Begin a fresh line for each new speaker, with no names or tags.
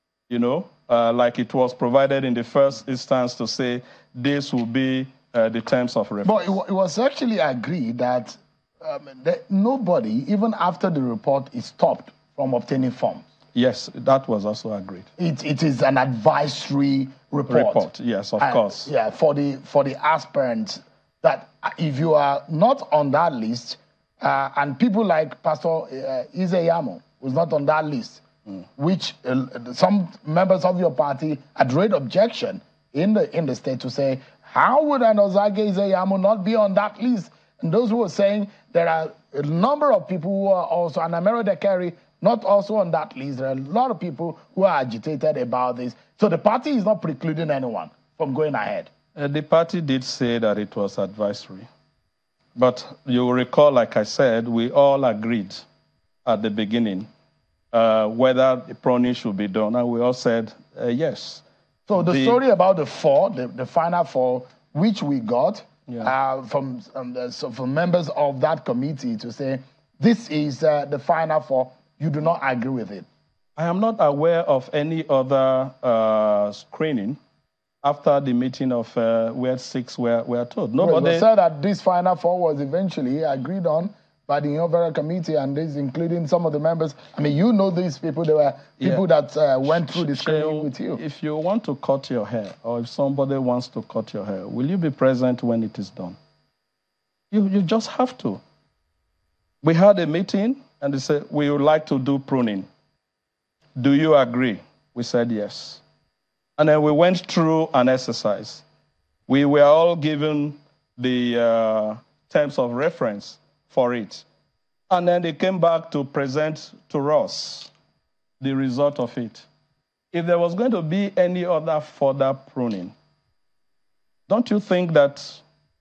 you know, uh, like it was provided in the first instance to say this will be uh, the terms of reference.
But it, it was actually agreed that, um, that nobody, even after the report, is stopped from obtaining forms.
Yes, that was also agreed.
It, it is an advisory report.
Report, yes, of course.
Yeah, for the for the aspirants that if you are not on that list, uh, and people like Pastor uh, Yamo was not on that list, mm. which uh, some members of your party had raised objection in the in the state to say, how would an Osagie Yamo not be on that list? And those who were saying there are a number of people who are also, Anamero Dekeri, not also on that list. There are a lot of people who are agitated about this. So the party is not precluding anyone from going ahead.
Uh, the party did say that it was advisory. But you will recall, like I said, we all agreed at the beginning uh, whether the pruning should be done, and we all said uh, yes.
So the, the, story about the four, the, the final four, which we got yeah. uh, from um, the, so from members of that committee to say this is uh, the final four, you do not agree with it.
I am not aware of any other uh, screening after the meeting of uh, where six were, were told.
Nobody well, said that this final four was eventually agreed on by the overall committee, and this including some of the members. I mean, you know these people. They were people yeah. that uh, went through the screening with you.
If you want to cut your hair, or if somebody wants to cut your hair, will you be present when it is done? You, you just have to. We had a meeting, and they said, we would like to do pruning. Do you agree? We said yes. And then we went through an exercise. We were all given the uh, terms of reference for it. And then they came back to present to us the result of it. If there was going to be any other further pruning, don't you think that